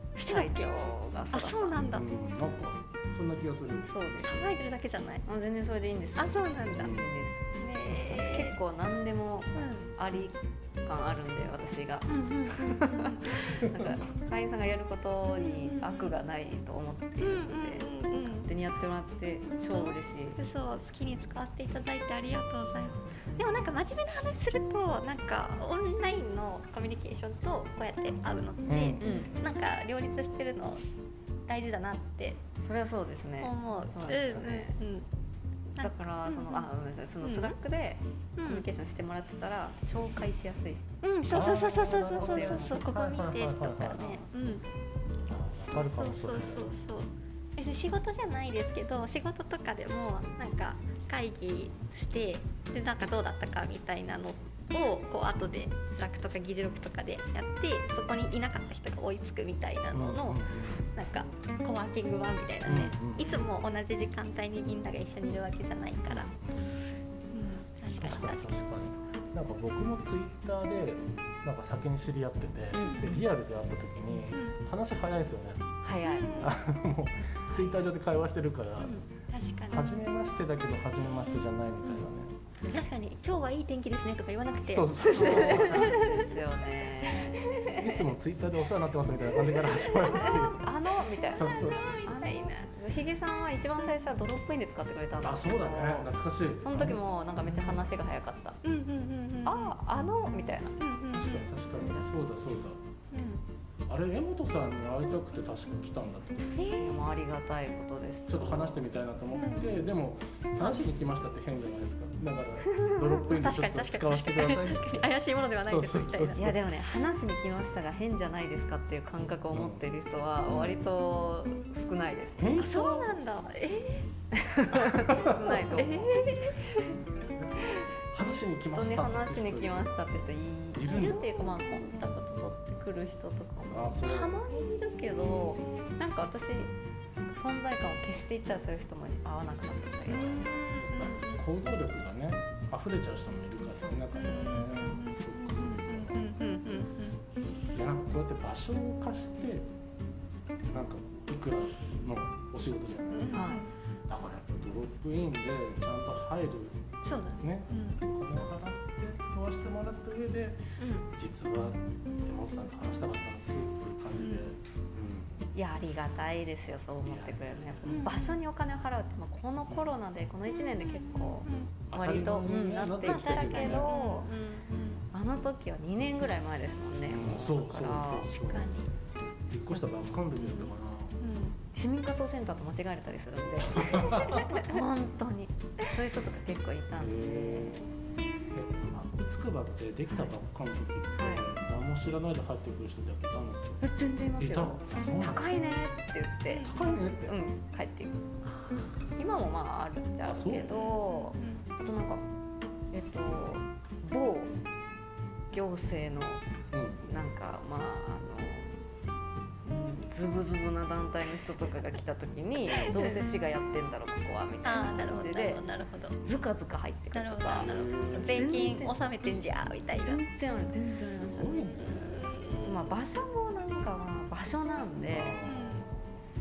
してたっ最け強があソラさそうんなんだ、うん、なんかそんな気がする。そうです騒いでるだけじゃないあ全然それでいいんですよあそうなんだ全ね然いいです私え結構何でもあり感あるんで私がうんうんうんうんうんなんか会員さんがやることに悪がないと思っていうんるのでうんうんうん勝手にやってもらって超嬉しい嘘を好きに使わせていただいてありがとうございますでもなんか真面目な話するとなんかオンラインのコミュニケーションとこうやって会うのって、うんうんなんか両立してるの大事だなってそれはそうですね思う、そうですよねうんうんうんだからその、あごめんなさいそのスラックでコミュニケーションしてもらってたら紹介しやすい、うん、そうそうそうそうそうそうそうあーそうここ見てとかね、うん、わかるそかうもしそれうない。そうそう別に仕事じゃないですけど仕事とかでもなんか会議してでなんかどうだったかみたいなのをこう後でスラックとか議事録とかでやってそこにいなかった人が追いつくみたいなのの、なんかコワーキング版みたいなね、うんうんいつも同じ時間帯にみんなが一緒にいるわけじゃないから、うん、確かに確確かにかに確かに。なんか僕もツイッターでなんか先に知り合ってて、うんでリアルで会った時にうん話早いんですよね。早い、うんあのもうツイッター上で会話してるから、うん、確かに初めましてだけど初めましてじゃないみたいなね。確かに今日はいい天気ですねとか言わなくてそうそうそそうう。なんですよねいつもツイッターでお世話になってますみたいな感じから始まるっていう。 あのみたいなそうそうそう。みたいなヒゲさんは一番最初はドロップインで使ってくれたんであ、すそけうどだね。懐かしい。その時もなんかめっちゃ話が早かった、うんうんうんうんあああのみたいなうんうんうん確かに確かに。そうだそうだ。あれ江本さんに会いたくて確か来たんだと思う。うんえでもありがたいことですちょっと話してみたいなと思って、でも話しに来ましたって変じゃないですかだからドロップインでちょっと使わせてくださいっつっーて怪しいものではないですそうみそうたいそうなやでもね話しに来ましたが変じゃないですかっていう感覚を持っている人は割と少ないです、本あそうなんだえ少ないと思う、え話しに来ま本当しにた話しに来まししたって人いいるいんだるっていうかまあコンタクト取ってくる人とかあもそうたまにいるけどなんか私存在感を消していったらそういう人も合わなくなってきたりとか行動力がね溢れちゃう人もいるからね中にはねそっかそっかいやなんかこうやって場所を貸してなんかいくらのお仕事じゃないだからやっぱドロップインでちゃんと入るそうだね。ねうんお金を払って使わせてもらった上で実は山本さんと話したかったんですっていう感じで、いやありがたいですよそう思ってくれるねうん場所にお金を払うって、まあ、このコロナでこの1年で結構うん、割と当たり前にねうんなってまきあてだるけけねどど、うんあの時は2年ぐらい前ですもんね、もそうだそうからそうそう確かに。引っ越したばっかの時だったかな市民活動センターと間違えれたりするん で本当にそういう人とか結構いたんで、へえつくばってできたばっかの時って、何も知らないで入ってくる人ってやっぱいたんですよえ全然いますいたよあそうなんだ高いねって言って高いねって、うん帰っていく今もまああるっちゃああるそうけどあとなんかえっと某行政のうんなんかまああのうんズブズブな団体の人とかが来た 時にどうせ市がやってんだろここはみたいああ、ななるほ感どなるじでほどなるほど。ずかずか入ってくるとかなるほへえ税金納めてんじゃみたいな。全然ある全然あすりますごいねまあ場所もなんかまあ場所なんで